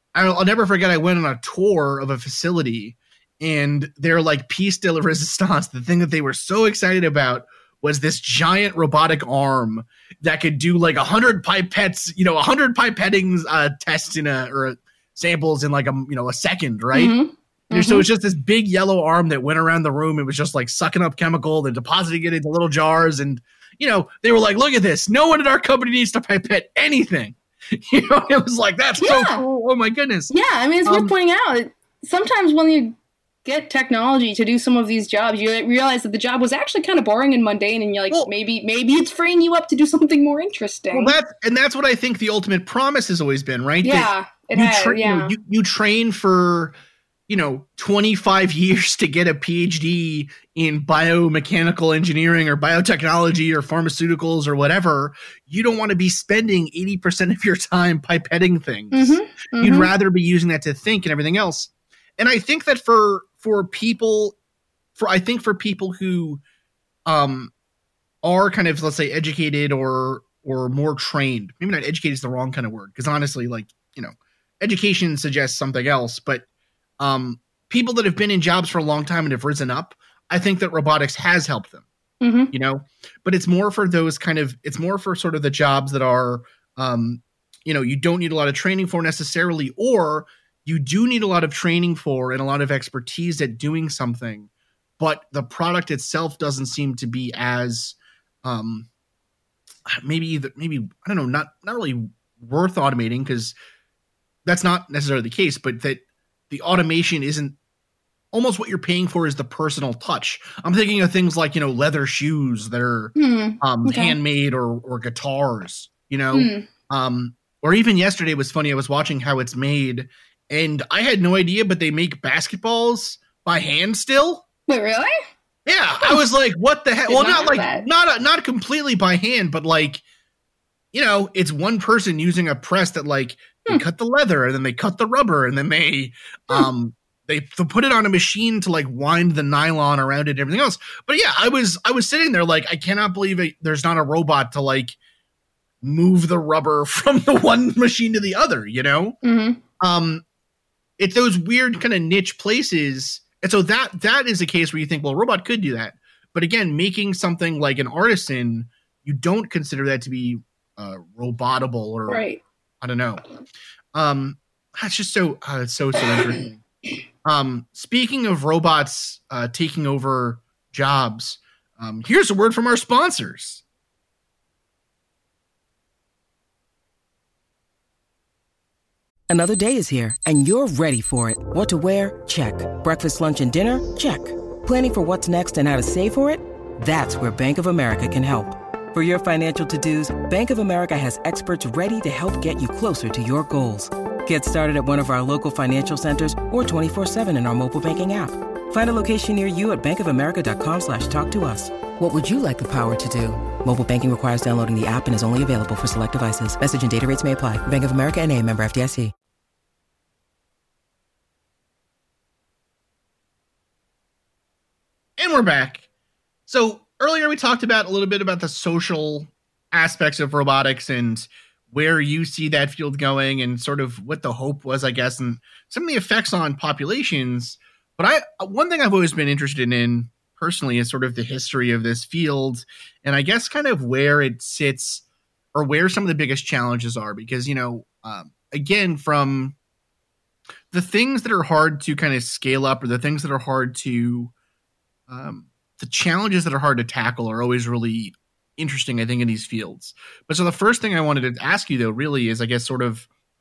I'll, I'll never forget. I went on a tour of a facility, and they're like piece de la resistance, the thing that they were so excited about was this giant robotic arm that could do like a hundred pipettes, you know, a hundred pipetting uh, tests in a or samples in like a you know a second, right? Mm-hmm. Mm-hmm. So it's just this big yellow arm that went around the room. It was just like sucking up chemical, then depositing it into little jars, and you know they were like, "Look at this! No one at our company needs to pipette anything." you know, it was like that's yeah. so cool. Oh my goodness. Yeah, I mean, it's um, worth pointing out. Sometimes when you get technology to do some of these jobs, you realize that the job was actually kind of boring and mundane, and you're like, well, maybe maybe it's freeing you up to do something more interesting. Well, that's and that's what I think the ultimate promise has always been, right? Yeah, you has, tra- yeah. You, know, you, you train for you know 25 years to get a phd in biomechanical engineering or biotechnology or pharmaceuticals or whatever you don't want to be spending 80% of your time pipetting things mm-hmm, mm-hmm. you'd rather be using that to think and everything else and i think that for for people for i think for people who um are kind of let's say educated or or more trained maybe not educated is the wrong kind of word because honestly like you know education suggests something else but um, people that have been in jobs for a long time and have risen up, I think that robotics has helped them. Mm-hmm. You know, but it's more for those kind of it's more for sort of the jobs that are um, you know, you don't need a lot of training for necessarily, or you do need a lot of training for and a lot of expertise at doing something, but the product itself doesn't seem to be as um maybe maybe I don't know, not not really worth automating because that's not necessarily the case, but that the automation isn't almost what you're paying for is the personal touch. I'm thinking of things like, you know, leather shoes that are hmm. um, okay. handmade or, or guitars, you know, hmm. um, or even yesterday was funny. I was watching how it's made and I had no idea, but they make basketballs by hand still. Wait, really? Yeah. I was like, what the heck? Well, not, not like, that. not, not completely by hand, but like, you know, it's one person using a press that like they Hmm. cut the leather and then they cut the rubber and then they um they, they put it on a machine to like wind the nylon around it and everything else. But yeah, I was I was sitting there like I cannot believe it, there's not a robot to like move the rubber from the one machine to the other, you know? hmm um it's those weird kind of niche places and so that that is a case where you think well a robot could do that. But again making something like an artisan you don't consider that to be uh robotable or Right. i don't know. Um that's just so uh, it's so so interesting. Um speaking of robots uh taking over jobs um here's a word from our sponsors Another day is here, and you're ready for it. What to wear? Check. Breakfast, lunch, and dinner? Check. Planning for what's next and how to save for it? That's where Bank of America can help. For your financial to dos, Bank of America has experts ready to help get you closer to your goals. Get started at one of our local financial centers or 24-7 in our mobile banking app. Find a location near you at bankofamerica.com slash talk to us. What would you like the power to do? Mobile banking requires downloading the app and is only available for select devices. Message and data rates may apply. Bank of America and a member FDIC. And we're back. So earlier we talked about a little bit about the social aspects of robotics and where you see that field going and sort of what the hope was, I guess, and some of the effects on populations. But I one thing I've always been interested in personally is sort of the history of this field and I guess kind of where it sits or where some of the biggest challenges are because you know um, again from the things that are hard to kind of scale up or the things that are hard to um, the challenges that are hard to tackle are always really interesting, I think, in these fields. But so the first thing I wanted to ask you, though, really is, I guess, sort of